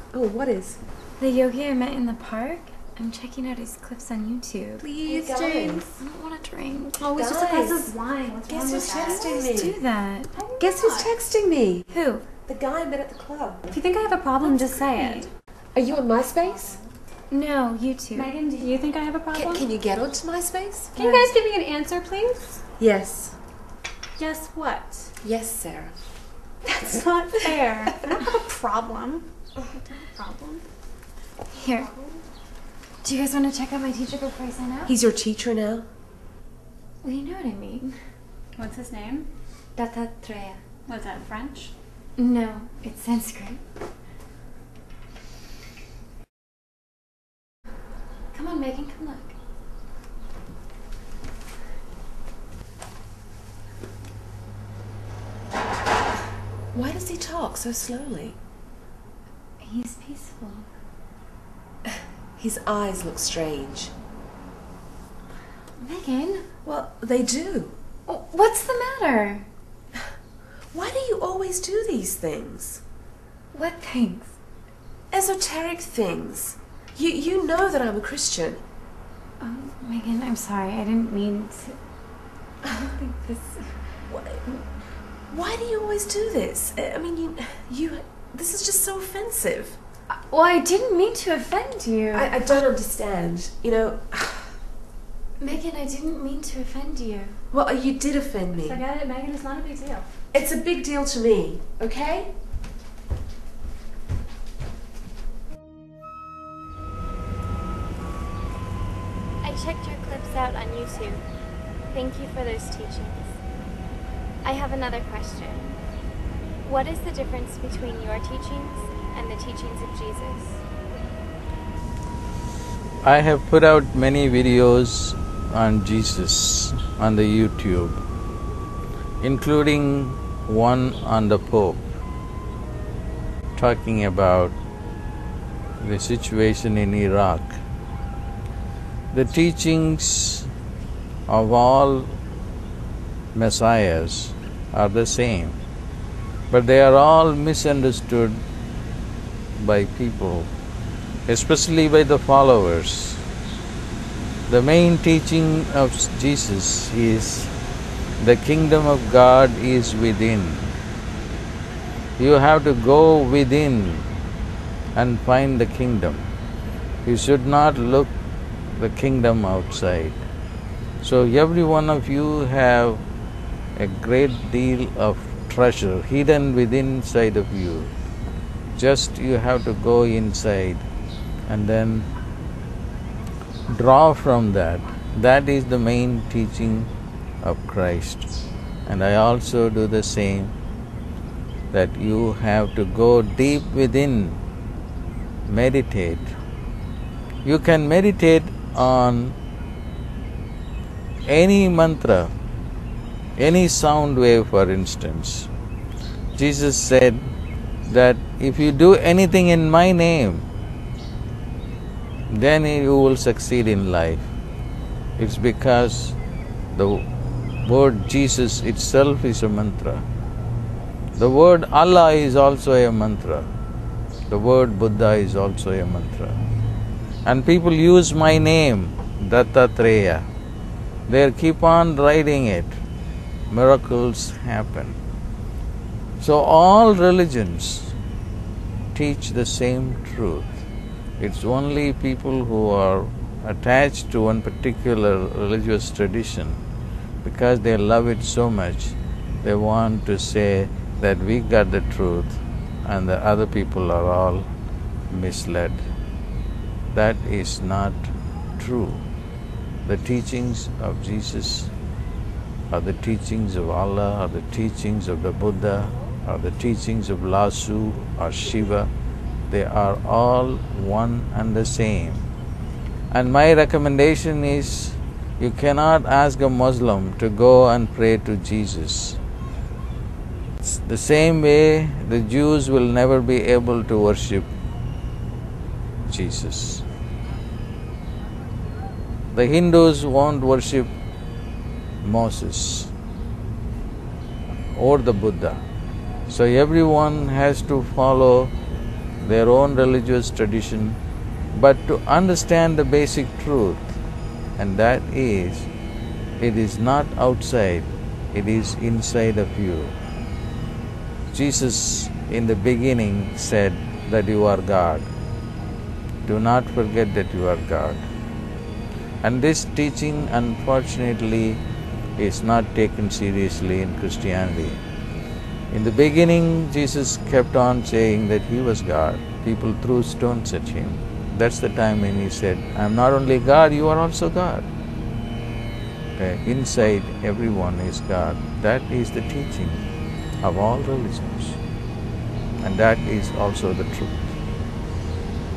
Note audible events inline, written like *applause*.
Oh, what is? The yogi I met in the park. I'm checking out his clips on YouTube. Please, Hey. James. I don't want to drink. Oh, it's just a glass of wine. What's Guess who's texting me? do that. Guess who's texting me? Who? The guy I met at the club. If you think I have a problem, just say it. Are you on MySpace? No, YouTube. Megan, do you think I have a problem? can you get onto MySpace? Can you guys give me an answer, please? Yes. Yes, what? Yes, Sarah. That's not fair. *laughs* I don't have a problem. I don't have a problem. Here. Do you guys want to check out my teacher before I sign out? He's your teacher now? Well, you know what I mean. What's his name? Dattatreya. Was that French? No, it's Sanskrit. Come on, Megan, come look. Why does he talk so slowly? He's peaceful. *laughs* His eyes look strange. Megan, Well, they do. what's the matter? *laughs* Why do you always do these things? What things? Esoteric things. You you know that I'm a Christian. Oh, Megan, I'm sorry. I didn't mean to. I *laughs* don't think this. Why, why do you always do this? I I mean, you you. This is just so offensive. Uh, well, I didn't mean to offend you. I, I don't understand. You know. *sighs* Megan, I didn't mean to offend you. Well, uh, you did offend me. Forget it, uh, Megan. It's not a big deal. It's a big deal to me. Okay. I checked your clips out on YouTube. Thank you for those teachings. I have another question. What is the difference between your teachings and the teachings of Jesus? I have put out many videos on Jesus on the YouTube, including one on the Pope, talking about the situation in Iraq. The teachings of all messiahs are the same, but they are all misunderstood by people especially by the followers. The main teaching of Jesus is the kingdom of God is within. You have to go within and find the kingdom. You should not look the kingdom outside. So every one of you have a great deal of treasure hidden within inside of you. Just you have to go inside and then draw from that. That is the main teaching of Christ. And I also do the same that you have to go deep within, meditate. You can meditate on any mantra, any sound wave, for instance. Jesus said that if you do anything in my name, then you will succeed in life. It's because the word Jesus itself is a mantra. The word Allah is also a mantra. The word Buddha is also a mantra. And people use my name, Dattatreya. They keep on writing it. Miracles happen. So all religions teach the same truth. It's only people who are attached to one particular religious tradition because they love it so much, they want to say that we got the truth and the other people are all misled. That is not true. The teachings of Jesus are the teachings of Allah, are the teachings of the Buddha, are the teachings of Lao Tzu or Shiva. They are all one and the same. And my recommendation is you cannot ask a Muslim to go and pray to Jesus. It's the same way the Jews will never be able to worship Jesus. The Hindus won't worship Moses or the Buddha. So everyone has to follow their own religious tradition, but to understand the basic truth, and that is, it is not outside, it is inside of you. Jesus in the beginning said that you are God. Do not forget that you are God. And this teaching, unfortunately, is not taken seriously in Christianity. In the beginning, Jesus kept on saying that he was God. People threw stones at him. That's the time when he said, I am not only God, you are also God. Okay? Inside everyone is God. That is the teaching of all religions. And that is also the truth.